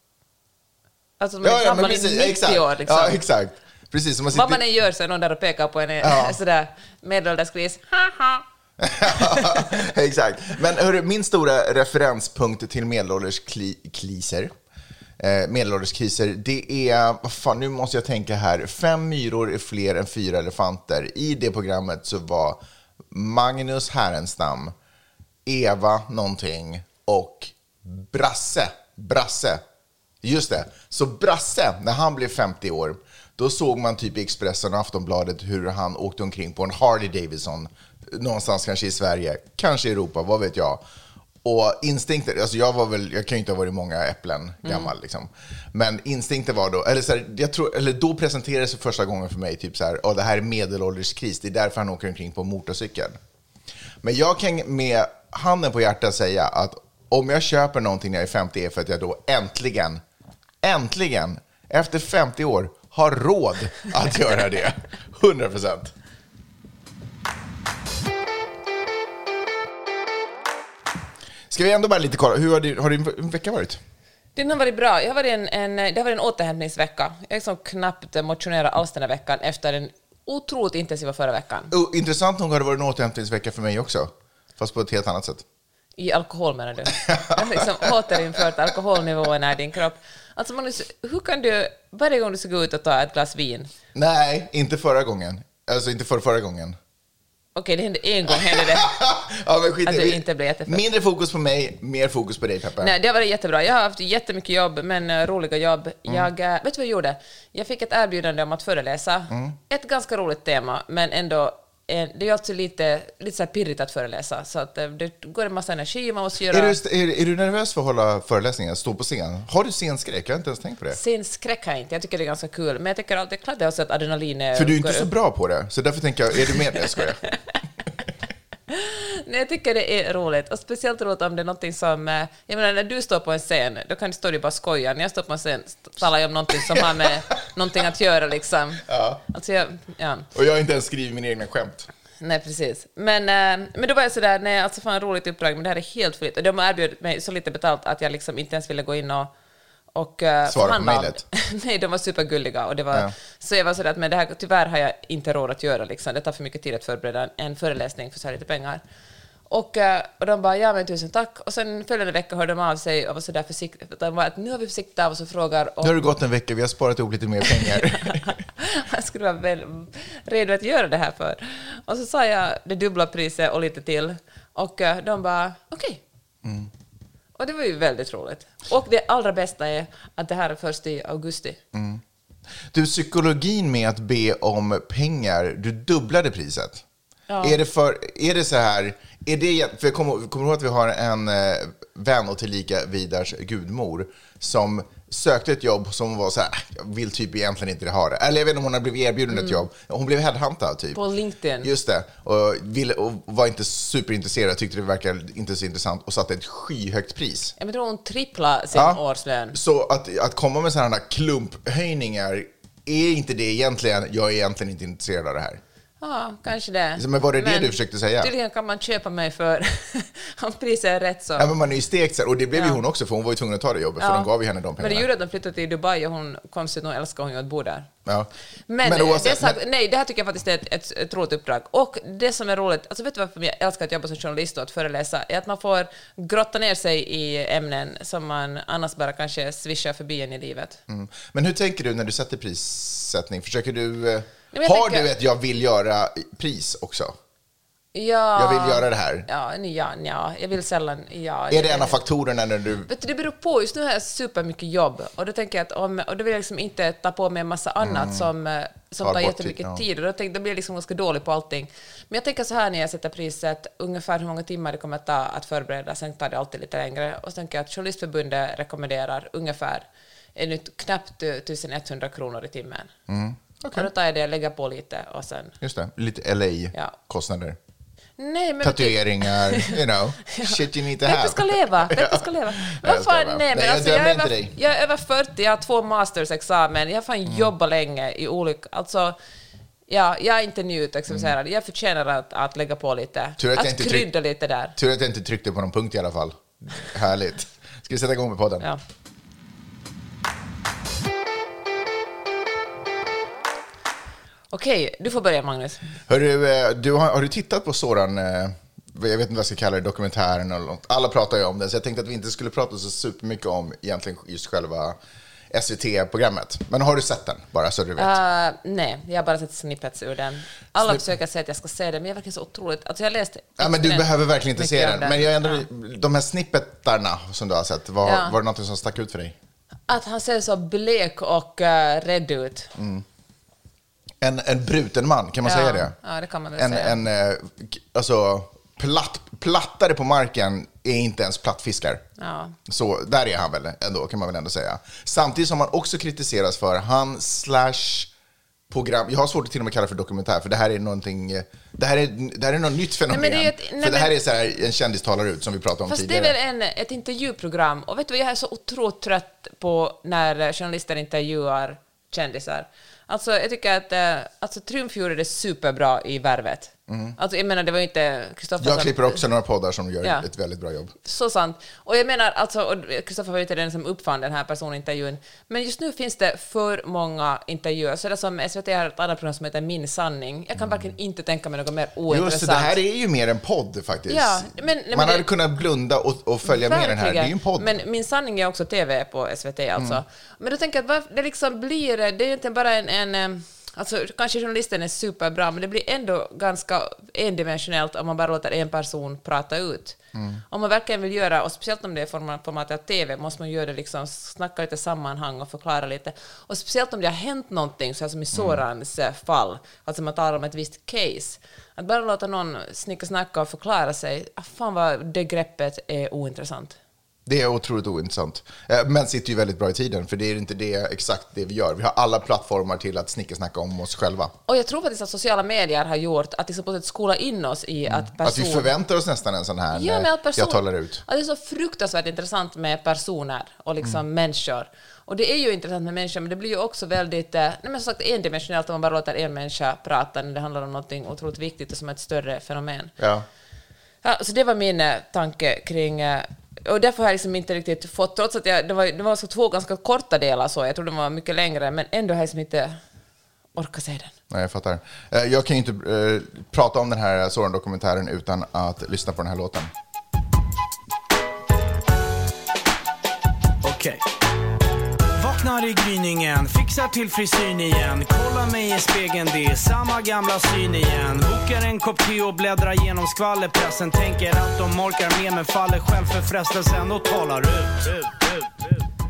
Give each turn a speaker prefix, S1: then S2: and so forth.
S1: Alltså man är
S2: Ja, ja,
S1: gammal i
S2: precis.
S1: 90
S2: Exakt.
S1: år liksom.
S2: Ja, exakt. Precis, man sitter...
S1: Vad man än gör så är någon där och pekar på en
S2: Ja.
S1: sådär medelåldersgris. Haha.
S2: Exakt. Men hörru, min stora referenspunkt till medelålderskriser, eh, medelålderskriser, det är, vad fan, nu måste jag tänka här, fem myror är fler än fyra elefanter. I det programmet så var Magnus Härenstam, Eva någonting och Brasse, Brasse, just det. Så Brasse, när han blev 50 år, då såg man typ i Expressen och Aftonbladet hur han åkte omkring på en Harley Davidson, någonstans kanske i Sverige, kanske i Europa, vad vet jag. Och instinkten, alltså jag var väl, jag kan ju inte ha varit många äpplen gammal liksom. Men instinkten var då, eller så här, jag tror, eller då presenterades det första gången för mig typ så här, "Åh, det här är medelålderskris, det är därför han åker omkring på motorcykel. Men jag kan med handen på hjärtat säga att om jag köper någonting när jag är 50 är för att jag då äntligen, äntligen, efter 50 år har råd att göra det. 100 procent. Ska vi ändå bara lite kolla, hur har, din, har din vecka varit?
S1: Den har varit bra. Jag har varit en, en, det har varit en återhämtningsvecka. Jag har liksom knappt motionerat alls den här veckan efter den otroligt intensiva förra veckan.
S2: Oh, intressant nog har det varit en återhämtningsvecka för mig också. Fast på ett helt annat sätt.
S1: I alkohol menar du? Jag har liksom återinfört alkoholnivåerna i din kropp. Alltså Magnus, hur kan du varje gång du ska gå ut och ta ett glas vin,
S2: Nej, inte förra gången. Alltså inte för förra gången.
S1: Okej det hände en gång, hände det.
S2: ja, men skit
S1: Att du inte blev jättefull.
S2: Mindre fokus på mig, mer fokus på dig Peppe.
S1: Nej, det har varit jättebra. Jag har haft jättemycket jobb, men eh, roliga jobb.
S2: Mm.
S1: Jag, eh, vet du vad jag gjorde? Jag fick ett erbjudande om att föreläsa.
S2: Mm.
S1: Ett ganska roligt tema, men ändå det är alltså lite, lite så pirrigt att föreläsa, så att eh, det går en massa energi, man måste göra...
S2: Är du, är, är du nervös för att hålla föreläsningar, stå på scen? Har du scenskräck? Jag har inte ens tänkt på det.
S1: Scenskräck har jag inte, jag tycker det är ganska kul, men jag tycker alltid klart det är också att adrenalin eh,
S2: För du är inte så
S1: upp.
S2: bra på det, så därför tänker jag, är du med? Jag skojar.
S1: Nej, jag tycker det är roligt, och speciellt roligt om det är någonting som... eh, Jag menar, när du står på en scen, då kan du stå och bara skoja. När jag står på en scen talar jag om någonting som har med någonting att göra, liksom.
S2: Ja.
S1: Alltså, jag, ja.
S2: Och jag har inte ens skrivit mina egna skämt.
S1: Nej, precis. Men, eh, men då var jag sådär, nej, alltså fan roligt uppdrag, men det här är helt fritt. Och de har erbjudit mig så lite betalt att jag liksom inte ens ville gå in och, och uh,
S2: på mejlet?
S1: nej, de var supergulliga. Och det var,
S2: Ja.
S1: Så jag var sådär, att men det här tyvärr har jag inte råd att göra. Liksom. Det tar för mycket tid att förbereda en, föreläsning för så här lite pengar. Och, eh, och de bara, ja men tusen tack. Och sen följande vecka hörde de av sig och var sådär försiktiga. De bara, att nu har vi försiktigt av oss och frågar
S2: Nu har det gått en vecka, vi har sparat ihop lite mer pengar.
S1: jag skulle vara väl redo att göra det här för. Och så sa jag det dubbla priset och lite till. Och eh, de bara, okej. Och det var ju väldigt roligt. Och det allra bästa är att det här är först i augusti. Mm.
S2: Du, psykologin med att be om pengar, du dubblade priset.
S1: Ja.
S2: Är, det för, är det så här, är det, för jag kommer, kommer ihåg att vi har en eh, vän och tillika Vidars gudmor som sökte ett jobb som var så här, "Äh, jag vill typ egentligen inte ha det. Eller jag vet inte om hon har blivit erbjuden ett jobb. Hon blev headhuntad typ.
S1: På LinkedIn.
S2: Just det. Och, ville, och var inte superintresserad, tyckte det verkade inte så intressant och satte ett skyhögt pris.
S1: Jag tror hon triplade sin
S2: Ja.
S1: årslön.
S2: Så att, att komma med sådana här klumphöjningar, är inte det egentligen, jag är egentligen inte intresserad av det här.
S1: Ja, kanske det.
S2: Men var det det du försökte säga?
S1: Tydligen kan man köpa mig för, om priset är rätt så.
S2: Ja, men man är ju stekt och det blev ju
S1: Ja.
S2: hon också, för hon var ju tvungen att ta det jobbet, för
S1: Ja.
S2: de gav ju henne de
S1: Men
S2: pengarna.
S1: det gjorde att de flyttade till Dubai och hon konstigt nog älskar hon ju att bo där.
S2: Ja.
S1: Men,
S2: Men oavsett,
S1: det
S2: men-
S1: nej, det här tycker jag faktiskt är ett, ett, ett roligt uppdrag. Och det som är roligt, alltså vet du varför jag älskar att jobba som journalist och att föreläsa, är att man får grotta ner sig i ämnen som man annars bara kanske svischar förbi en i livet.
S2: Mm. Men hur tänker du när du sätter prissättning? Försöker du... eh,
S1: jag
S2: har
S1: tänker-
S2: du ett jag vill göra pris också?
S1: Ja.
S2: Jag vill göra det här.
S1: Ja, ja, ja. jag vill sällan... Ja,
S2: Är det en av faktorerna när du...
S1: Vet du, det beror på. Just nu har jag supermycket jobb och då tänker jag att om, och då vill jag liksom inte ta på mig en massa annat som, eh, som
S2: Tar
S1: jättemycket
S2: tid, ja.
S1: tid och då, tänk, då blir jag liksom ganska dålig på allting. Men jag tänker så här när jag sätter priset, ungefär hur många timmar det kommer att ta att förbereda, sen tar det alltid lite längre. Och så tänker jag att Journalistförbundet rekommenderar ungefär en knappt 1100 kronor i timmen.
S2: Mm.
S1: Och då tar jag det, lägger på lite och sen...
S2: Just det, lite LA-kostnader.
S1: Nej, men
S2: Tatueringar, you know, shit you need to
S1: Peppe
S2: have.
S1: ska leva, Peppe ska leva.
S2: Jag
S1: Vad fan, nej, men
S2: Nej,
S1: alltså, jag, är över, jag är över 40, jag har två mastersexamen, jag har fan
S2: Mm.
S1: jobbat länge i olika... Alltså, ja, jag är inte nyutexaminerad, jag förtjänar att, att lägga på lite.
S2: Mm. Tur att
S1: att
S2: jag inte tryck-
S1: krydda lite där.
S2: Tur att jag inte tryckte på någon punkt i alla fall. Härligt. Ska vi sätta igång med podden?
S1: Ja. Okej, du får börja Magnus.
S2: Hörru, eh, du har, har du tittat på Soran, eh, jag vet inte vad jag ska kalla det, dokumentären eller något. Alla pratar ju om den, så jag tänkte att vi inte skulle prata så supermycket om egentligen just själva SVT-programmet. Men har du sett den, bara så du vet?
S1: Uh, nej, jag har bara sett snippets ur den. Alla
S2: Snipp-
S1: försöker säga att jag ska se den, men jag verkar så otroligt... Alltså jag läste...
S2: Ja, men du behöver verkligen inte se den.
S1: om
S2: Men jag ändå,
S1: Ja.
S2: de här snippetarna som du har sett, var,
S1: Ja.
S2: var det något som stack ut för dig?
S1: Att han ser så blek och uh, rädd ut.
S2: En, en bruten man, kan man
S1: Ja,
S2: säga det?
S1: ja, det kan man väl
S2: en,
S1: säga.
S2: En, eh, alltså, platt, plattare på marken är inte ens plattfiskar.
S1: Ja.
S2: Så där är han väl ändå, kan man väl ändå säga. Samtidigt som han också kritiseras för han slash program, jag har svårt att till och med kalla det för dokumentär, för det här är någonting, eh, det här är, det här är något nytt fenomen.
S1: Nej, men det ett- nej,
S2: för det här är så här, en kändis talar ut, som vi pratade om
S1: Fast det
S2: tidigare.
S1: är väl en, ett intervjuprogram. Och vet du vad, jag är så otroligt trött på när journalister intervjuar kändisar. Alltså, jag tycker att eh, alltså, Triumf gjorde det superbra i Värvet. Alltså, jag menar, det var ju inte Kristoffer
S2: Mm. Jag
S1: som-
S2: klipper också några poddar som gör
S1: Ja.
S2: ett väldigt bra jobb.
S1: Så sant. Och jag menar, alltså, Kristoffer var ju inte den som uppfann den här personintervjun, men just nu finns det för många intervjuer. Så det är som SVT har ett annat program som heter Min sanning. Jag kan verkligen inte tänka mig något mer ointressant.
S2: Just det, här är ju mer en podd faktiskt.
S1: Ja, men- nej, men
S2: Man hade
S1: det-
S2: kunnat blunda och, och följa med den här. Det är ju en podd.
S1: Men Min sanning är också TV på SVT alltså. Men då tänker jag att det liksom blir, det är ju inte bara en, en Alltså, kanske journalisten är superbra, men det blir ändå ganska endimensionellt om man bara låter en person prata ut. Om man verkligen vill göra, och speciellt om det är format, formatet av TV, måste man göra det liksom, snacka lite sammanhang och förklara lite. Och speciellt om det har hänt någonting, så här som i Sorans eh, fall, alltså man talar om ett visst case. Att bara låta någon snicka snacka och förklara sig, ah, fan vad det greppet är ointressant.
S2: Det är otroligt ointressant. Eh, Men sitter ju väldigt bra i tiden, för det är inte det, exakt det vi gör. Vi har alla plattformar till att snicka om oss själva.
S1: Och jag tror faktiskt att sociala medier har gjort att liksom på sätt skola in oss i att person...
S2: Mm. Att vi förväntar oss nästan en sån här
S1: Ja, men
S2: när
S1: att person...
S2: jag talar ut.
S1: Att det är så fruktansvärt intressant med personer och liksom
S2: Mm.
S1: människor. Och det är ju intressant med människor, men det blir ju också väldigt eh, nej, men som sagt, endimensionellt om man bara låter en människa prata när det handlar om något otroligt viktigt och som ett större fenomen.
S2: Ja.
S1: Ja, så det var min eh, tanke kring och därför har jag liksom inte riktigt fått, trots att jag, det var, det var så två ganska korta delar så, jag tror de var mycket längre, men ändå har jag liksom inte orkat se den.
S2: Nej, jag fattar. Eh, jag kan ju inte eh, prata om den här Soran-dokumentären utan att lyssna på den här låten.
S3: Vaknar i gryningen, fixar till frisyren igen Kollar mig i spegeln, det är samma gamla syn igen Bokar en kopp te och bläddrar genom skvallerpressen Tänker att de orkar med men faller själv för frestelsen och talar ut.